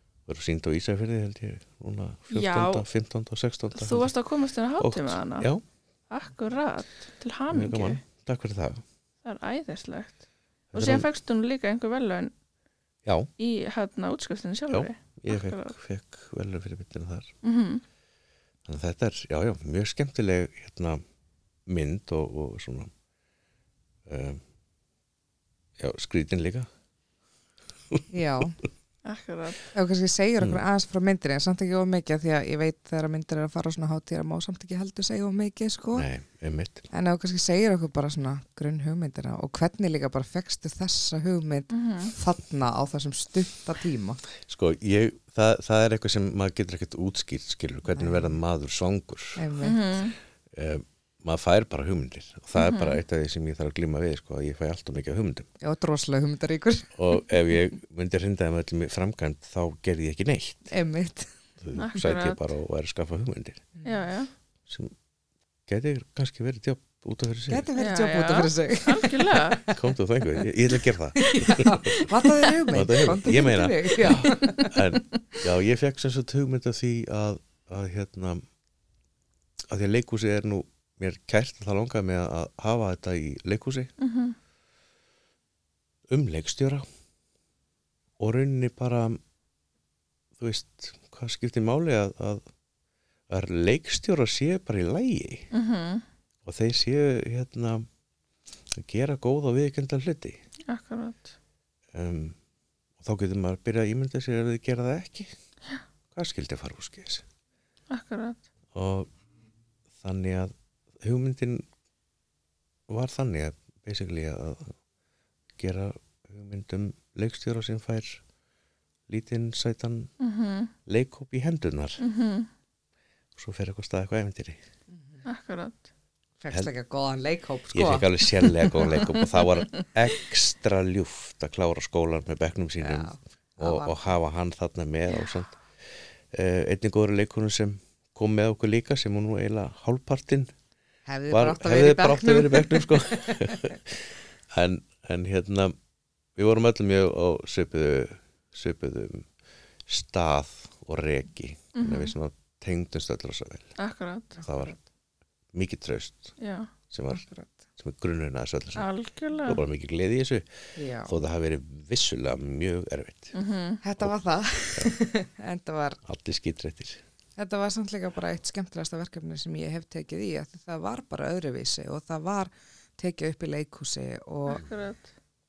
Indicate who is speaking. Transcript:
Speaker 1: verður sínd á Ísafirði held ég núna
Speaker 2: Já.
Speaker 1: 14., 15. og 16.
Speaker 2: Þú varst að komast inn á hátíma hana
Speaker 1: Já,
Speaker 2: Akkurat, til
Speaker 1: mjög
Speaker 2: hamingju
Speaker 1: gaman, takk fyrir það
Speaker 2: Það er æðislegt
Speaker 1: Þetta
Speaker 2: Og
Speaker 1: er
Speaker 2: síðan
Speaker 1: al-
Speaker 2: fækst hún líka einhver velun
Speaker 1: Já,
Speaker 2: í hérna útskriftinu sjálfri
Speaker 1: ég fekk,
Speaker 2: Akkurat.
Speaker 1: fekk velur fyrir myndina þar
Speaker 2: mm
Speaker 1: Þannig að þetta er, já, já, mjög skemmtileg hérna, mynd og, og svona um, já, skrítin líka
Speaker 3: já,
Speaker 2: Akkurat,
Speaker 3: ef þú kannski segir okkur
Speaker 1: Mm.
Speaker 3: aðeins frá myndir en samt ekki of mikið af því að ég veit þegar myndir er að fara á svona hátíðar má samt ekki heldur segja of mikið sko
Speaker 1: Nei, einmitt
Speaker 3: en ef þú kannski segir okkur bara svona grunn hugmyndina og hvernig líka bara fekstu þessa hugmynd
Speaker 2: mm
Speaker 3: þarna á þessum stutta tíma
Speaker 1: Sko, ég, það, það er eitthvað sem maður getur ekkert útskýrt skilur, hvernig
Speaker 3: Nei.
Speaker 1: verða maður svangur
Speaker 2: Mm.
Speaker 3: einmitt,
Speaker 2: mhm.
Speaker 1: um, maður fær bara hugmyndir og það er bara eitt af því sem ég þarf að glíma við sko, að ég fæ alltaf mikið af hugmyndum
Speaker 3: já, droslega hugmyndaríkur
Speaker 1: og ef ég myndi hrindaði með öllum í framkvæmd þá gerði ég ekki neitt
Speaker 3: einmitt,
Speaker 1: þú
Speaker 2: Akkurat.
Speaker 1: sæti ég bara og er að skaffa hugmyndir
Speaker 2: Já, já,
Speaker 1: sem geti kannski verið jobb út af fyrir sig
Speaker 3: geti verið
Speaker 2: Já,
Speaker 3: jobb út af
Speaker 2: já.
Speaker 3: fyrir sig
Speaker 2: algjörlega
Speaker 1: komdu og fengu, ég, ég ætla að gera það
Speaker 3: Vataði hugmynd
Speaker 1: Vantaði hugmynd.
Speaker 3: komdu
Speaker 1: Ég
Speaker 3: til
Speaker 1: meina.
Speaker 3: þig. Já.
Speaker 1: en já, ég fekk sem sagt hugmynd af því að, að hérna að því að leikhúsi er nú mér kært að það langaði mig að hafa þetta í leikhúsi
Speaker 2: mm
Speaker 1: um leikstjóra og rauninni bara þú veist, hvað skiptir máli að, að, að leikstjóra séu bara í lægi
Speaker 2: mhm.
Speaker 1: og þeir séu hérna að gera góð og viðkenda hluti
Speaker 2: Akkurat
Speaker 1: um, og þá getur maður að byrja að ímynda sér ef þið gera það ekki hvað skildi að fara úr skeis
Speaker 2: Akkurat,
Speaker 1: og þannig að hugmyndin var þannig að basically að gera hugmyndum leikstjóra sem fær lítinn sætan
Speaker 2: mhm,
Speaker 1: leikop í hendunar
Speaker 2: mhm,
Speaker 1: og svo fer eitthvað stað eitthvað efendiri
Speaker 2: akkurat
Speaker 3: Fékkst ekki að góðan leikhóp sko.
Speaker 1: ég fekk alveg sérlega góðan leikop og það var ekstra ljúft að klára skólan með bekknum sínum
Speaker 3: Já, það
Speaker 1: og,
Speaker 3: var-
Speaker 1: og hafa hann þarna með og svona uh, einnig góður leikunum sem kom með okkur líka sem hún nú eiginlega hálfpartinn
Speaker 3: hefði
Speaker 1: var,
Speaker 3: bara átt að vera
Speaker 1: hefði
Speaker 3: í
Speaker 1: bara átt að
Speaker 3: bekknum
Speaker 1: vera í bekknum sko. en, en hérna við vorum öllum mjög á svipuðu, svipuðu stað og reki mm
Speaker 2: Mhm.
Speaker 1: við svona tengdumst öll rosa vel
Speaker 2: Akkurat,
Speaker 1: það var mikið traust
Speaker 2: já,
Speaker 1: sem var
Speaker 3: Akkurat.
Speaker 1: sem er grunnurinn að þessu öllu saman. það var
Speaker 2: algjörlega
Speaker 1: bara mikið gleði í þessu
Speaker 3: Já.
Speaker 1: þó það hafi verið vissulega mjög erfitt
Speaker 2: Mhm,
Speaker 3: Þetta var það en það var,
Speaker 1: allir skitrættir
Speaker 3: þetta var samt líka bara eitt skemmtilegasta verkefni sem ég hef tekið í af því það var bara öðruvísi og það var tekið upp í leikhúsi
Speaker 1: Mm.
Speaker 3: og,
Speaker 2: Akkurat,